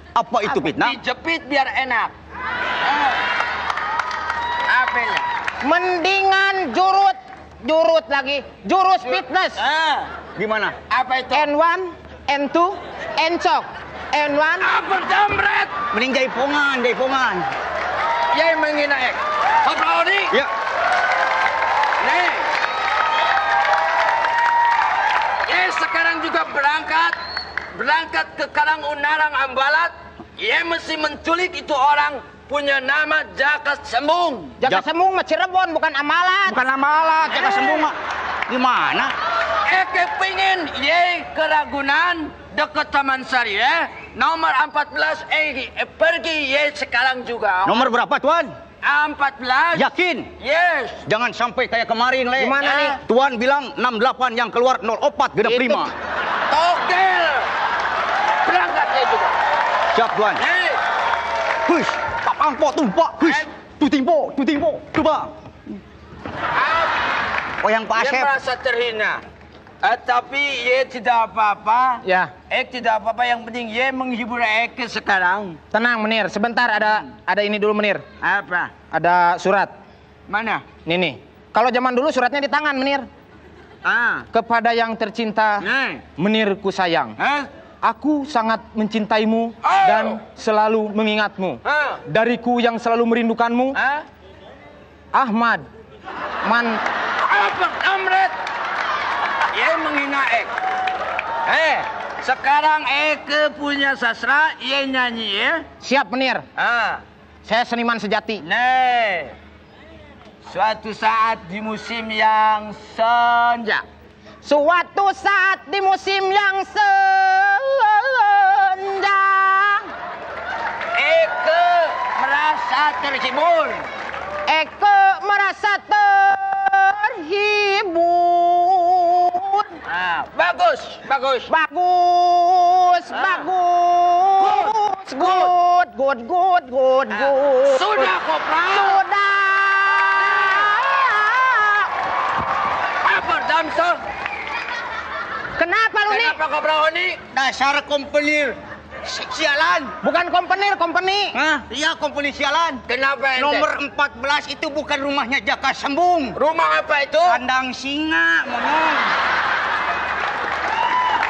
Apa itu fitnah? Dijepit biar enak. Eh. Apanya? Mendingan jurut, jurut lagi, jurus fitness. Ah, Gimana? apa itu? N1, N2, Encok. N1, Apa jambret? Mending jaipongan, jaipongan. Ye menghina Ek. Sabroni. Ya, Nih. sekarang juga berangkat berangkat ke Karang Unarang Ambalat. Ia mesti menculik itu orang punya nama Jaka Sembung. Jaga Jak- sembung mah Cirebon bukan amalan. Bukan amalat, jaga Eh. sembung mak. Gimana? Eke pingin ye ke Ragunan dekat Taman Sari ya. Nomor 14 eh eh, pergi ye sekarang juga. Nomor berapa tuan? 14. Yakin? Yes. Jangan sampai kayak kemarin, Le. Gimana Eh. nih? Tuan bilang 68 yang keluar 04 genap Itu. 5. Togel. Berangkat ye juga. Siap, Tuan. Ye. Hush, tak pangpo tumpak. Hush, Eh. tu timpo, tu timpo. Coba. Oh, yang Pak Asep. merasa terhina. Eh, tapi ye tidak apa-apa. Ya, Ek tidak apa-apa yang penting ye menghibur Eke sekarang. tenang Menir. Sebentar ada ada ini dulu Menir. Apa? Ada surat. Mana? Nih nih. Kalau zaman dulu suratnya di tangan Menir. Ah. Kepada yang tercinta, Nih. Menirku sayang. Eh? Aku sangat mencintaimu Oh. dan selalu mengingatmu. Ah. Dariku yang selalu merindukanmu, Ah? Ahmad. Man Apa Amret? Ye menghina Ek. Eh, sekarang Eke punya sastra, ye nyanyi ya. siap Menir. Ah. Saya seniman sejati. Nih. Suatu saat di musim yang senja. Suatu saat di musim yang senja Eke merasa terhibur. Eko merasa terhibur Ah, bagus, bagus. Bagus, bagus Good, good, good, good, Ah, good Sudah, Kopral. Sudah Apa, Damsel? Kenapa lu nih? Kenapa Kopral Oni? Dasar kompenir. Sialan. Bukan kompenir, company Hah? Iya, kompeni sialan. Kenapa ente? Nomor 14 itu bukan rumahnya Jaka Sembung. Rumah apa itu? Kandang singa, monong.